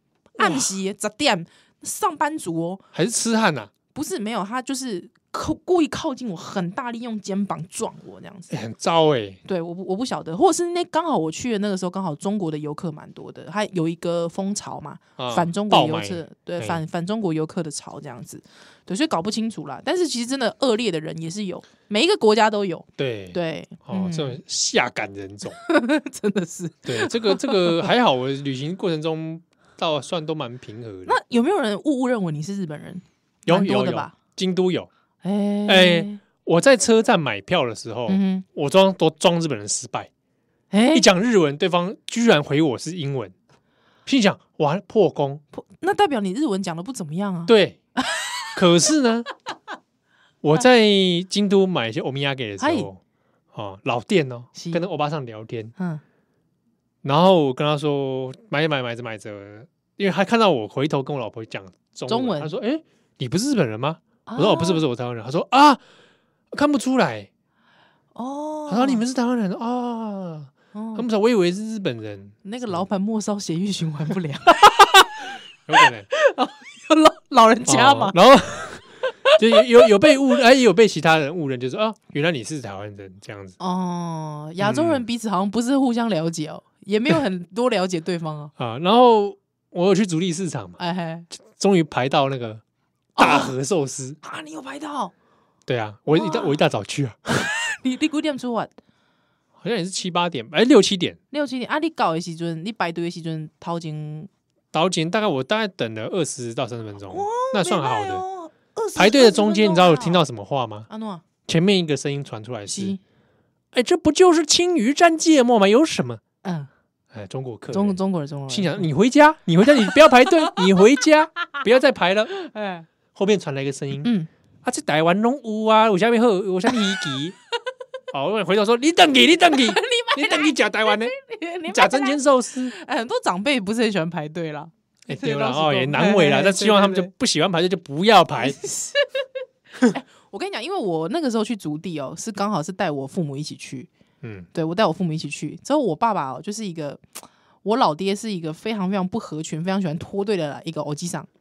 暗时十点上班族哦、还是痴汉呐、啊？不是没有他就是靠故意靠近我，很大力用肩膀撞我这样子哎。很糟哎、对，我不我不晓得，或者是那刚好我去的那个时候，刚好中国的游客蛮多的，还有一个风潮嘛，啊反中爆哎国游买客，对嘿反反中国游客的潮这样子，对，所以搞不清楚啦。但是其实真的恶劣的人也是有，每一个国家都有，对，对，哦，嗯这种下感人种。 真的是。对，这个这个还好，我旅行过程中倒算都蛮平和那的。有没有人误误认为你是日本人？有蛮多有的有吧，京都有。哎哎我在车站买票的时候，嗯我装都装日本人失败，哼，哎一，讲日文，对方居然回我是英文，心想哇破功。那代表你日文讲的不怎么样啊？ 对，可是呢，我在京都买一些欧米亚给的时候，哦，老店哦，是跟那欧巴上聊天，嗯，然后我跟他说买一买买着买着，因为他看到我回头跟我老婆讲中中文啊他说：“哎、你不是日本人吗？”我我说：“哦，不是不是，是，我台湾人。”他说：“啊，看不出来。”哦，他说：“你们是台湾人啊？”哦他们说：“我以为是日本人，那个老板末梢血液循环不 良，有可能 老老人家嘛哦，然后 就有有有被误，哎，也有被其他人误认，就说：“啊，原来你是台湾人。”这样子哦，亚洲人嗯彼此好像不是互相了解哦，也没有很多了解对方哦。 啊。然后我有去主力市场嘛，哎嘿，终于排到那个大和寿司。啊，你有拍到？对啊，我一大哇我一大早去啊，你你几点出发？好像也是七八点，哎，六七点。六七点啊？你搞的时阵，你排队的时阵，掏钱导剪大概我大概等了二十到三十分钟，那算好的。的。20排队的中间，你知道我听到到什么话吗？阿诺前面一个声音传出来是西，：“哎，这不就是青鱼蘸芥末吗？有什么嗯，？”哎，中国客人中中国人，中国人，心想：“啊你回家，你回家，你不要排队，你回家，不要再排了。哎，”后面传来一个声音嗯，：“啊，这台湾拢有啊，我下面后我下面一 级。”哦，我回头说：“你等你，你等你，你等你假台湾呢？ 你你假真间，鲜寿 司。”哎，很多长辈不是很喜欢排队啦，哎，这个丢了倒是哦，懂也难为嘿嘿了。但对希望对他们就对不喜欢排队，就不要 排。我跟你讲，因为我那个时候去竹地哦，是刚好是带我父母一起去，嗯，对我带我父母一起去。之后我爸爸哦，就是一个我老爹是一个非常非常不合群、非常喜欢脱队的一个偶机上。